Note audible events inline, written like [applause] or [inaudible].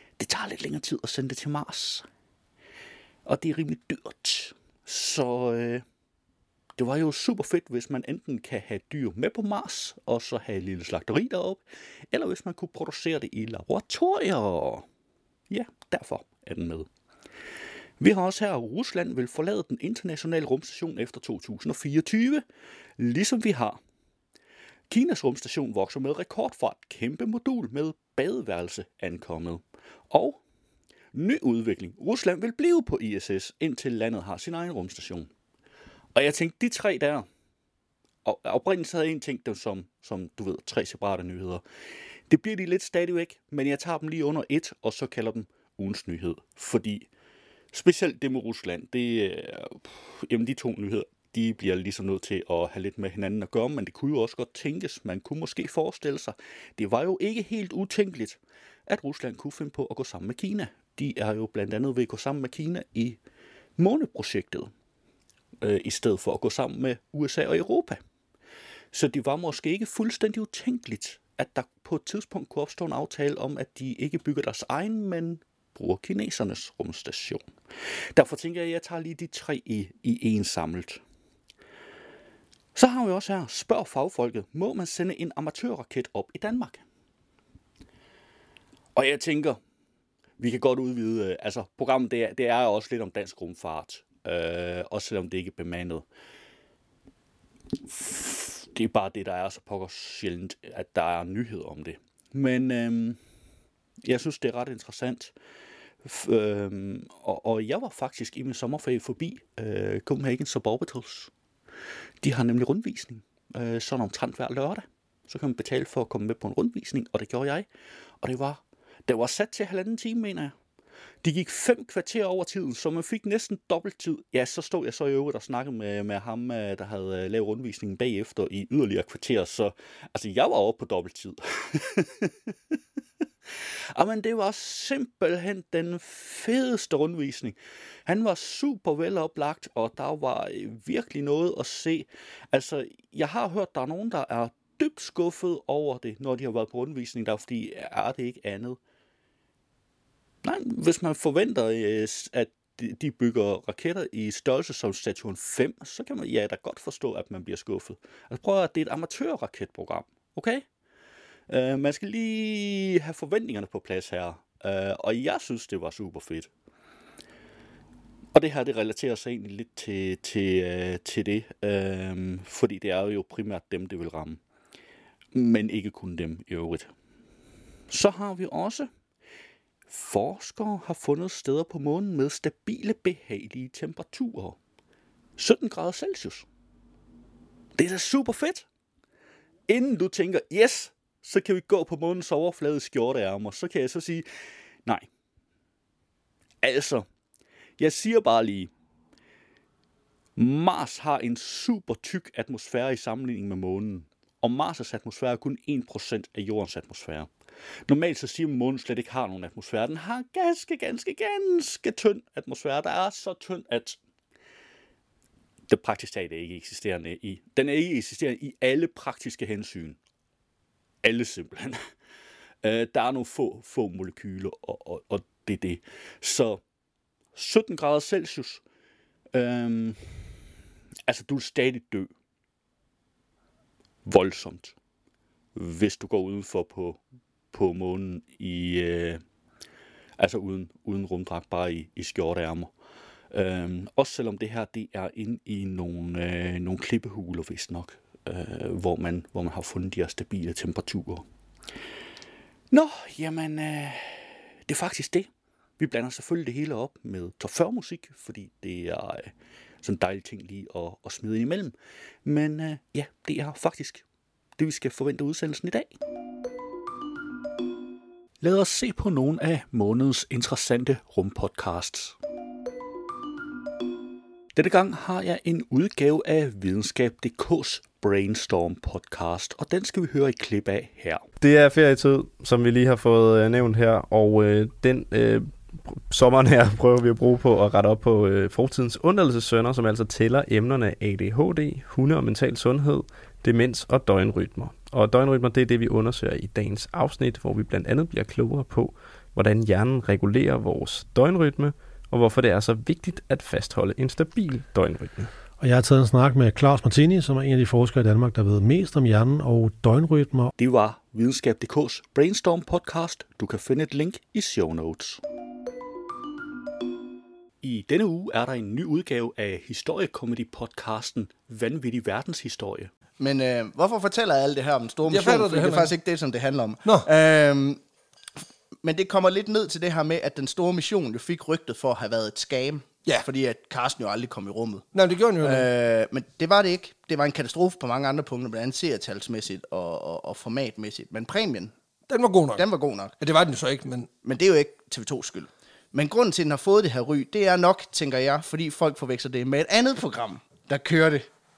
Det tager lidt længere tid at sende det til Mars. Og det er rimelig dyrt. Så øh, det var jo super fedt, hvis man enten kan have dyr med på Mars, og så have et lille slagteri deroppe, eller hvis man kunne producere det i laboratorier. Ja, derfor er den med. Vi har også her, at Rusland vil forlade den internationale rumstation efter 2024, ligesom vi har. Kinas rumstation vokser med rekordfart, kæmpe modul med badeværelse ankommet. Og ny udvikling. Rusland vil blive på ISS, indtil landet har sin egen rumstation. Og jeg tænkte, de tre der, og oprindeligt havde jeg en ting, dem som, som du ved, tre separate nyheder. Det bliver de lidt stadigvæk, men jeg tager dem lige under et, og så kalder dem ugens nyhed. Fordi specielt det med Rusland, det, øh, jamen de to nyheder, de bliver ligesom nødt til at have lidt med hinanden at gøre, men det kunne jo også godt tænkes, man kunne måske forestille sig, det var jo ikke helt utænkeligt, at Rusland kunne finde på at gå sammen med Kina. De er jo blandt andet ved at gå sammen med Kina i måneprojektet, øh, i stedet for at gå sammen med USA og Europa. Så det var måske ikke fuldstændig utænkeligt, at der på et tidspunkt kunne opstå en aftale om, at de ikke bygger deres egen, men bruger kinesernes rumstation. Derfor tænker jeg, at jeg tager lige de tre i, i en samlet. Så har vi også her, spørg fagfolket, må man sende en amatørraket op i Danmark? Og jeg tænker, vi kan godt udvide, øh, altså programmet det er, det er også lidt om dansk rumfart, øh, også selvom det ikke er bemandet. Det er bare det, der er så pokker sjældent, at der er nyheder om det. Men øh, jeg synes, det er ret interessant. Øh, og, og jeg var faktisk i min sommerferie forbi øh, Copenhagen Suborbitals. De har nemlig rundvisning, øh, sådan omtrent hver lørdag. Så kan man betale for at komme med på en rundvisning, og det gjorde jeg. Og det var, det var sat til halvanden time, mener jeg. De gik fem kvarter over tiden, så man fik næsten dobbelt tid. Ja, så stod jeg så i øvrigt og snakkede med, med ham, øh, der havde øh, lavet rundvisningen bagefter i yderligere kvarter, så altså, jeg var oppe på dobbelt tid. [laughs] Men det var simpelthen den fedeste rundvisning. Han var super veloplagt, og der var øh, virkelig noget at se. Altså, jeg har hørt, der er nogen, der er dybt skuffet over det, når de har været på rundvisning, der fordi er det ikke andet. Nej, hvis man forventer, øh, at de bygger raketter i størrelse som Saturn 5, så kan man ja da godt forstå, at man bliver skuffet. Altså prøv at det er et amatørraketprogram, okay? Uh, man skal lige have forventningerne på plads her, uh, og jeg synes, det var super fedt. Og det her, det relaterer sig egentlig lidt til, til, uh, til det, uh, fordi det er jo primært dem, det vil ramme. Men ikke kun dem i øvrigt. Så har vi også Forskere har fundet steder på månen med stabile, behagelige temperaturer. 17 grader Celsius. Det er da super fedt. Inden du tænker, yes, så kan vi gå på månens overflade skjorteærmer, så kan jeg så sige, nej. Altså, jeg siger bare lige, Mars har en super tyk atmosfære i sammenligning med månen, og Mars' atmosfære er kun 1% af jordens atmosfære. Normalt så siger man, at månen slet ikke har nogen atmosfære. Den har ganske, ganske, ganske tynd atmosfære. Der er så tynd, at det praktisk talt er ikke eksisterende i. Den er ikke eksisterende i alle praktiske hensyn. Alle simpelthen. [laughs] Øh, der er nogle få, få molekyler, og, og, og det er det. Så 17 grader Celsius. Øhm, altså, du er stadig dø. Voldsomt. Hvis du går udenfor på, på månen i, øh, altså uden, uden rumdragt, bare i, i skjorteærmer. Øhm, også selvom det her det er inde i nogle, øh, nogle klippehuler, hvis nok, øh, hvor, man, hvor man har fundet de her stabile temperaturer. Nå, jamen, øh, det er faktisk det. Vi blander selvfølgelig det hele op med top 40 musik, fordi det er øh, sådan en dejlig ting lige at, at smide ind imellem. Men øh, ja, det er faktisk det, vi skal forvente udsendelsen i dag. Lad os se på nogle af månedens interessante rumpodcasts. Denne gang har jeg en udgave af Videnskab.dk's Brainstorm podcast, og den skal vi høre et klip af her. Det er ferietid, som vi lige har fået øh, nævnt her, og øh, den øh, sommeren her [laughs] prøver vi at bruge på at rette op på øh, fortidens undladelsessønder, som altså tæller emnerne ADHD, hunde og mental sundhed, demens og døgnrytmer. Og døgnrytmer, det er det, vi undersøger i dagens afsnit, hvor vi blandt andet bliver klogere på, hvordan hjernen regulerer vores døgnrytme, og hvorfor det er så vigtigt at fastholde en stabil døgnrytme. Og jeg har taget en snak med Claus Martini, som er en af de forskere i Danmark, der ved mest om hjernen og døgnrytmer. Det var Videnskab.dk's Brainstorm podcast. Du kan finde et link i show notes. I denne uge er der en ny udgave af historiekomedy-podcasten Vanvittig Verdenshistorie. Men øh, hvorfor fortæller jeg alt det her om den store Jeg mission? fatter det det er faktisk ikke det, som det handler om. Nå. Øhm, men det kommer lidt ned til det her med, at den store mission jo fik rygtet for at have været et scam. Ja. Fordi at Carsten jo aldrig kom i rummet. Nej, det gjorde den jo. Øh, men det var det ikke. Det var en katastrofe på mange andre punkter, blandt andet seertalsmæssigt og, og, og formatmæssigt. Men præmien, den var god nok. den var god nok. Ja, det var den jo så ikke, men Men det er jo ikke TV2's skyld. Men grunden til, at den har fået det her ry, det er nok, tænker jeg, fordi folk forveksler det med et andet program, der kørte